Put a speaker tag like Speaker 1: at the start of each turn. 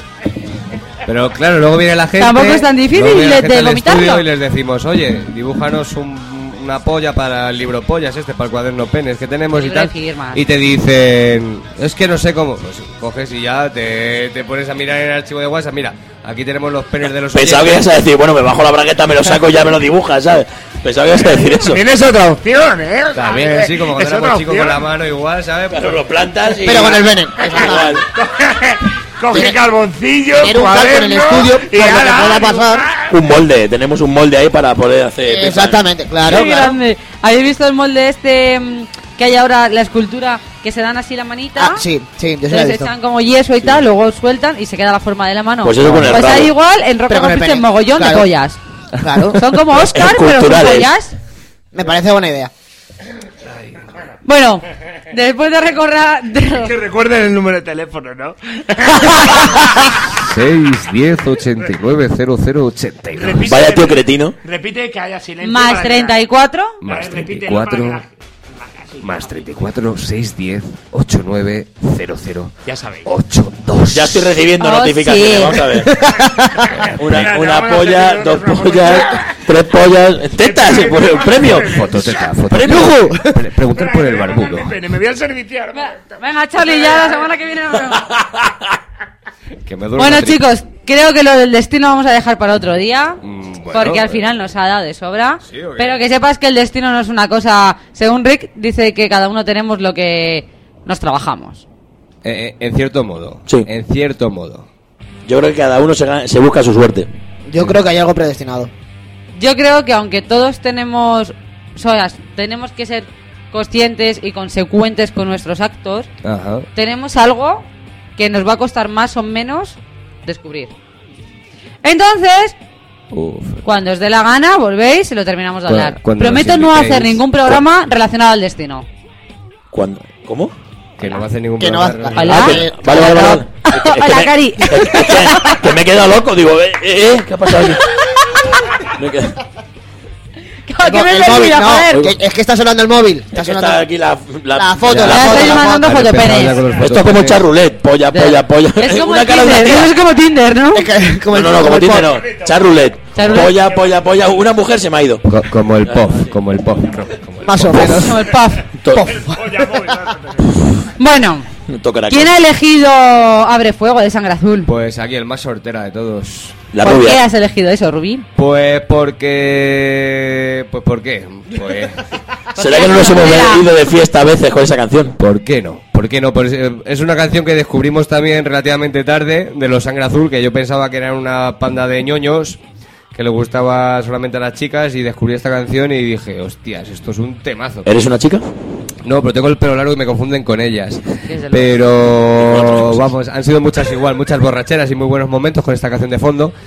Speaker 1: Pero claro, luego viene la gente.
Speaker 2: Tampoco es tan difícil
Speaker 1: luego viene la
Speaker 2: de-
Speaker 1: gente
Speaker 2: de
Speaker 1: al
Speaker 2: vomitarlo.
Speaker 1: estudio Y les decimos, oye, dibújanos un- una polla para el libro pollas, este, para el cuaderno penes que tenemos y
Speaker 2: Libro
Speaker 1: tal.
Speaker 2: de firmas.
Speaker 1: Y te dicen, es que no sé cómo. Pues coges y ya te, te pones a mirar en el archivo de WhatsApp. Mira, aquí tenemos los penes de los.
Speaker 3: Pensaba que ibas
Speaker 1: oyentes.
Speaker 3: a decir, bueno, me bajo la bragueta, me lo saco y ya me lo dibujas, ¿sabes? Pensaba que ibas a decir eso.
Speaker 4: También es otra opción, ¿eh? O sea,
Speaker 1: También, sí, como cuando
Speaker 4: es otra
Speaker 1: éramos chicos
Speaker 4: opción.
Speaker 1: con la mano igual, ¿sabes?
Speaker 3: Claro, lo plantas y.
Speaker 5: Pero con el veneno.
Speaker 3: Igual.
Speaker 4: Coge
Speaker 5: Tener-
Speaker 4: carboncillo,
Speaker 5: tener un calco en el
Speaker 4: cuaderno,
Speaker 5: estudio,
Speaker 4: y
Speaker 5: por lo que
Speaker 4: ala,
Speaker 5: pueda pasar.
Speaker 4: dibujar.
Speaker 3: Un molde, tenemos un molde ahí para poder hacer.
Speaker 5: Eh, Exactamente, claro,
Speaker 2: Qué
Speaker 5: claro.
Speaker 2: grande. ¿Habéis visto el molde este mm, que hay ahora, la escultura, que se dan así la manita?
Speaker 5: Ah, sí, sí, yo sí lo he
Speaker 2: Entonces
Speaker 5: visto.
Speaker 2: echan como yeso y tal, luego sueltan y se queda la forma de la mano.
Speaker 3: Pues eso con el
Speaker 2: Pues
Speaker 3: rabo.
Speaker 2: ahí igual en Rock
Speaker 5: Pero con el
Speaker 2: Rock
Speaker 5: pene.
Speaker 2: mogollón
Speaker 5: Claro.
Speaker 2: de pollas.
Speaker 5: Claro,
Speaker 2: Son como Oscar, pero son
Speaker 3: Esculturales.
Speaker 2: pollas.
Speaker 5: me parece buena idea.
Speaker 2: Bueno, después de recorrer...
Speaker 4: Que recuerden el número de teléfono, ¿no?
Speaker 1: 6, 10, 89, 00, 89.
Speaker 4: Repite-
Speaker 3: Vaya tío cretino.
Speaker 4: Repite que haya silencio. para
Speaker 2: más
Speaker 4: que-
Speaker 2: 34.
Speaker 1: Más
Speaker 4: Repítelo para
Speaker 1: 34,
Speaker 4: que la-
Speaker 1: más 34, 6, 10, 89, 00,
Speaker 4: Ya sabéis.
Speaker 1: 82.
Speaker 3: Ya estoy recibiendo
Speaker 2: Oh,
Speaker 3: notificaciones,
Speaker 2: sí.
Speaker 3: vamos a ver. Una,
Speaker 4: Espera,
Speaker 3: una
Speaker 4: vamos a
Speaker 3: polla,
Speaker 4: hacer
Speaker 3: dos
Speaker 4: una
Speaker 3: pollas,
Speaker 4: foto.
Speaker 3: tres pollas. ¡Tetas! por el premio!
Speaker 1: Fototeta, fototeta.
Speaker 3: ¡Premio!
Speaker 1: Pre- Preguntar por el
Speaker 4: Espera, que
Speaker 1: barbudo.
Speaker 4: me- me- Me voy al serviciar.
Speaker 2: Venga, Charlie, ya la semana que viene nos vemos.
Speaker 1: Que me duele
Speaker 2: Bueno,
Speaker 1: la tripa.
Speaker 2: chicos, creo que lo del destino vamos a dejar para otro día.
Speaker 1: Mm, bueno,
Speaker 2: porque al
Speaker 1: eh.
Speaker 2: final nos ha dado de sobra.
Speaker 1: Sí, ¿o qué?
Speaker 2: Pero que sepas que el destino no es una cosa. Según Rick, dice que cada uno tenemos lo que nos trabajamos.
Speaker 1: Eh, eh, en cierto modo.
Speaker 3: Sí.
Speaker 1: En cierto modo.
Speaker 3: Yo creo que cada uno se, gana- se busca su suerte.
Speaker 5: Yo creo que hay algo predestinado.
Speaker 2: Yo creo que aunque todos tenemos. solas, tenemos que ser conscientes y consecuentes con nuestros actos.
Speaker 1: Ajá.
Speaker 2: tenemos algo que nos va a costar más o menos descubrir. Entonces,
Speaker 1: Uf.
Speaker 2: cuando os dé la gana, volvéis y lo terminamos de
Speaker 1: Cu-
Speaker 2: hablar.
Speaker 1: cuando
Speaker 2: Prometo
Speaker 1: nos
Speaker 2: no
Speaker 1: invitéis.
Speaker 2: hacer ningún programa relacionado al destino.
Speaker 3: ¿Cuándo? ¿Cómo?
Speaker 1: Que no va a hacer ningún
Speaker 5: Que no
Speaker 1: problema.
Speaker 5: va-
Speaker 2: Hola.
Speaker 3: Ah, que- vale, vale, vale. Es que- es que
Speaker 2: Hola,
Speaker 3: me-
Speaker 2: Cari.
Speaker 3: es que- es que- Que me he quedado loco, digo, eh, eh, eh, ¿qué ha pasado aquí? Me he quedado-
Speaker 2: Ah, ¡Que me
Speaker 5: el
Speaker 2: he
Speaker 5: móvil,
Speaker 2: perdido, joder!
Speaker 5: no, que- es que está sonando el móvil. Está
Speaker 3: es que
Speaker 5: sonando
Speaker 3: está aquí la, la-
Speaker 5: la foto,
Speaker 3: ya.
Speaker 5: la
Speaker 2: Ya
Speaker 5: foto.
Speaker 2: estoy
Speaker 5: la
Speaker 2: mandando
Speaker 5: foto.
Speaker 1: Vale,
Speaker 2: fotopenes.
Speaker 1: empezaba ya con los
Speaker 3: Esto es como
Speaker 1: fotopenes.
Speaker 3: echar roulette, polla, polla, polla.
Speaker 2: Es como
Speaker 3: Una cara de una
Speaker 2: Tinder,
Speaker 3: tía.
Speaker 2: eso es como Tinder, ¿no?
Speaker 5: Es que- como
Speaker 3: No,
Speaker 5: el-
Speaker 3: no, no,
Speaker 5: como
Speaker 3: como
Speaker 5: el
Speaker 3: Tinder
Speaker 5: pop.
Speaker 3: no. Echar roulette.
Speaker 2: Echar roulette.
Speaker 3: Polla, polla, polla. Una mujer se me ha ido.
Speaker 1: Co- como el POF, como el POF. Como el
Speaker 5: Más o menos.
Speaker 2: Como el puff.
Speaker 3: To-
Speaker 2: Bueno,
Speaker 3: tocará
Speaker 2: ¿quién ha elegido Abre Fuego de Sangre Azul?
Speaker 1: Pues aquí el más sortera de todos.
Speaker 3: La
Speaker 2: ¿Por qué
Speaker 3: rubia.
Speaker 2: has elegido eso, Rubí?
Speaker 1: Pues porque... Pues ¿por qué? Pues...
Speaker 3: ¿Será que no nos hemos
Speaker 2: Mira.
Speaker 3: ido de fiesta a veces con esa canción?
Speaker 1: ¿Por qué no? ¿Por qué no? Pues, eh, es una canción que descubrimos también relativamente tarde de Los Sangre Azul, que yo pensaba que eran una panda de ñoños que le gustaba solamente a las chicas y descubrí esta canción y dije, hostias, esto es un temazo.
Speaker 3: ¿Eres una chica?
Speaker 1: No, pero tengo el pelo largo y me confunden con ellas.
Speaker 2: Desde luego.
Speaker 1: Pero vamos, han sido muchas igual, muchas borracheras y muy buenos momentos con esta canción de fondo.